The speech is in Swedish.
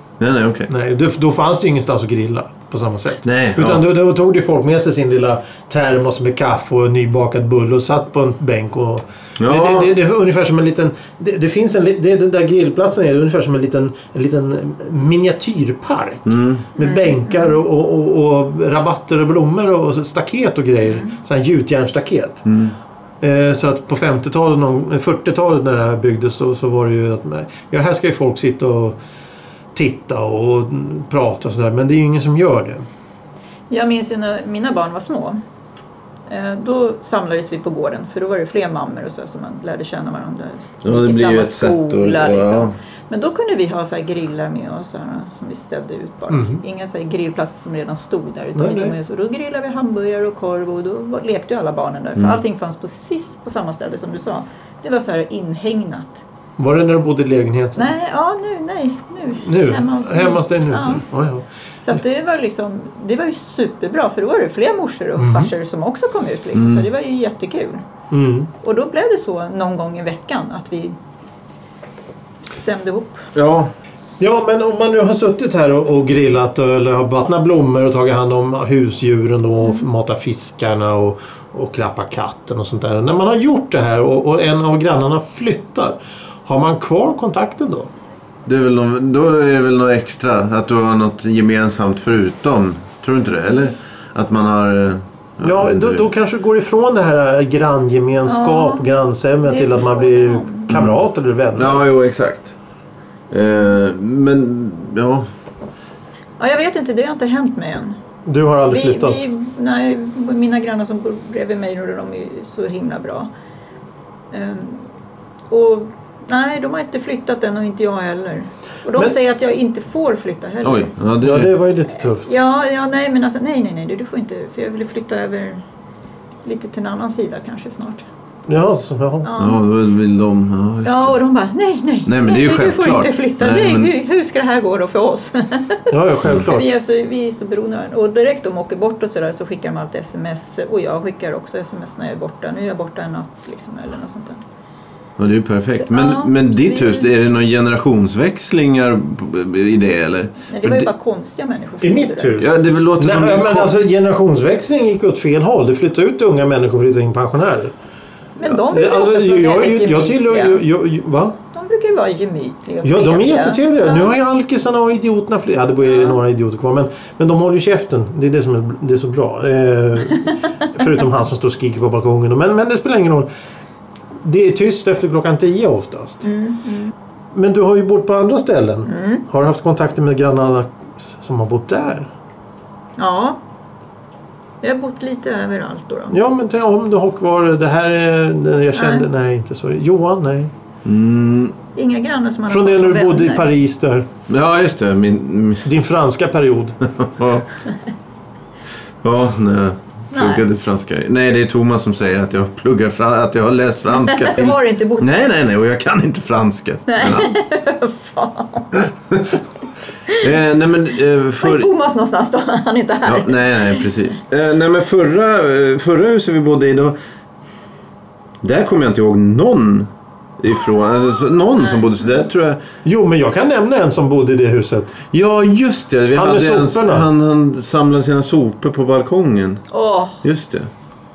Nej, nej, okej. nej då, då fanns det ju ingenstans att grilla på samma sätt. Nej, Utan ja. då, då tog det folk med sig sin lilla termos med kaffe och en nybakad bulle och satt på en bänk. Och, Ja. det, det, det är ungefär som en liten... Det, det finns en, li- det, den där grillplatsen är ungefär som en liten, en liten miniatyrpark. Med bänkar och, och, och, och rabatter och blommor och så staket och grejer. Så här gjutjärnsstaket. Eh, Så att på 50-talet, någon- 40-talet när det här byggdes så, så var det ju att nej, ja, här ska ju folk sitta och titta och mm, prata och sådär. Men det är ju ingen som gör det. Jag minns ju när mina barn var små. Eh, Då samlades vi på gården för då var det fler mammor och så som man lärde känna varandra. Ja, det Gick i blir samma ju ett sätt att- skola, ja. liksom. Men då kunde vi ha så här grillar med oss så här, som vi ställde ut bara. Mhm. Inga så här grillplatser som redan stod där. Utan Nej, vi tog nej. med oss, och då grillade vi hamburgare och korv och då var- lekte ju alla barnen där. För Mm. allting fanns precis på samma ställe som du sa. Det var så här inhägnat. Var det när du bodde i lägenheten? Nej, ja nu, nej, nu. Nu? Hemma hos mig. Hemma hos dig nu? Ja. Mm. Ja, ja. Så att det var liksom, det var ju superbra för då var det fler morsor och Mhm. farsor som också kom ut liksom. Så det var ju jättekul. Mm. Och då blev det så någon gång i veckan att vi stämde ihop. Ja, Ja, men om man nu har suttit här och, och grillat och- eller har vattnat blommor och tagit hand om husdjuren då, och Mm. matat fiskarna och, och klappat katten och sånt där. När man har gjort det här och, och en av grannarna flyttar, har man kvar kontakten då? det är väl nå- då är det väl något extra. Att du har något gemensamt förutom. Tror du inte det? Eller? Att man har... eh, jag Ja, vet inte då, hur- då kanske det går ifrån det här äh, granngemenskap, Ja, grannsämja det är till att man blir kamrat eller vänner. Ja, jo, exakt. Eh, men, ja. Ja, jag vet inte, det har inte hänt mig än. Du har aldrig Vi, flyttat? vi, nej, mina grannar som bor bredvid mig nu, de är ju så himla bra. Ehm, och nej, de har inte flyttat än och inte jag heller. Och de Men- säger att jag inte får flytta heller. Oj. Ja, det, Ja, det var ju lite tufft. Ja, ja, nej men alltså nej, nej, nej, du, du får inte. För jag ville flytta över lite till en annan sida kanske snart. Ja, så, ja. Ja. Ja, då vill de... Ja, just Ja, det. och de bara nej, nej, Nej, men det är ju du får självklart. inte flytta. Nej, Nej, men- hur, hur ska det här gå då för oss? ja, ja självklart. vi, är så, vi är så beroende av den. Och direkt de åker bort och sådär så skickar de alltid sms och jag skickar också sms när jag är borta. Nu är jag borta en natt liksom eller något sånt där. Ja, det är ju perfekt. Så- Men, ja, men så ditt vi- hus, är det några generationsväxlingar i det eller? Nej, det För var ju det- bara konstiga människor. som I gjorde mitt det. hus. Ja, det låter Nej, som... det men kom- alltså generationsväxlingen gick åt fel håll. Det flyttade ut unga människor och flyttade in pensionärer. Men de brukar Alltså, också jag, vara jag, väldigt jag tillhör gemytliga. ju... jag- jag- Va? De brukar ju vara gemytliga och Ja, de är trevliga. jättetrevliga. Ja. Nu har ju alkisarna och idioterna fler. Ja, det blir Ja. några idioter kvar. Men, men de håller ju käften. Det är det som är, det är så bra. Eh, förutom han som står och skriker på balkongen. Men, men det spelar ingen roll. Det är tyst efter klockan tio oftast. Mm. Men du har ju bott på andra ställen. Har du haft kontakter med grannarna som har bott där? ja. Jag har bott lite överallt då. då. Ja, men tänk om du har kvar det här. eh, Jag kände, nej, inte så. Johan, nej. Mm, Inga grannar som man Från har det fått när som du bodde i vänner. Paris där. ja, just det. Min, min, Din franska period. ja. ja, nej. Pluggade franska. Nej, det är Thomas som säger att jag pluggar fran- att jag har läst franska. Du har inte bott Nej, nej, nej. Och jag kan inte franska. Nej, eh, nej men eh, Var är för... Thomas någonstans då? Han är inte här. Ja, nej, nej, precis. Eh, nej, men förra, eh, förra huset vi bodde i då... Där kommer jag inte ihåg någon ifrån. Alltså, så- någon som bodde så där tror jag... Jo, men jag kan nämna en som bodde i det huset. Ja, just det. Vi Han med hade en, soporna. han, han samlade sina sopor på balkongen. Åh, Just det.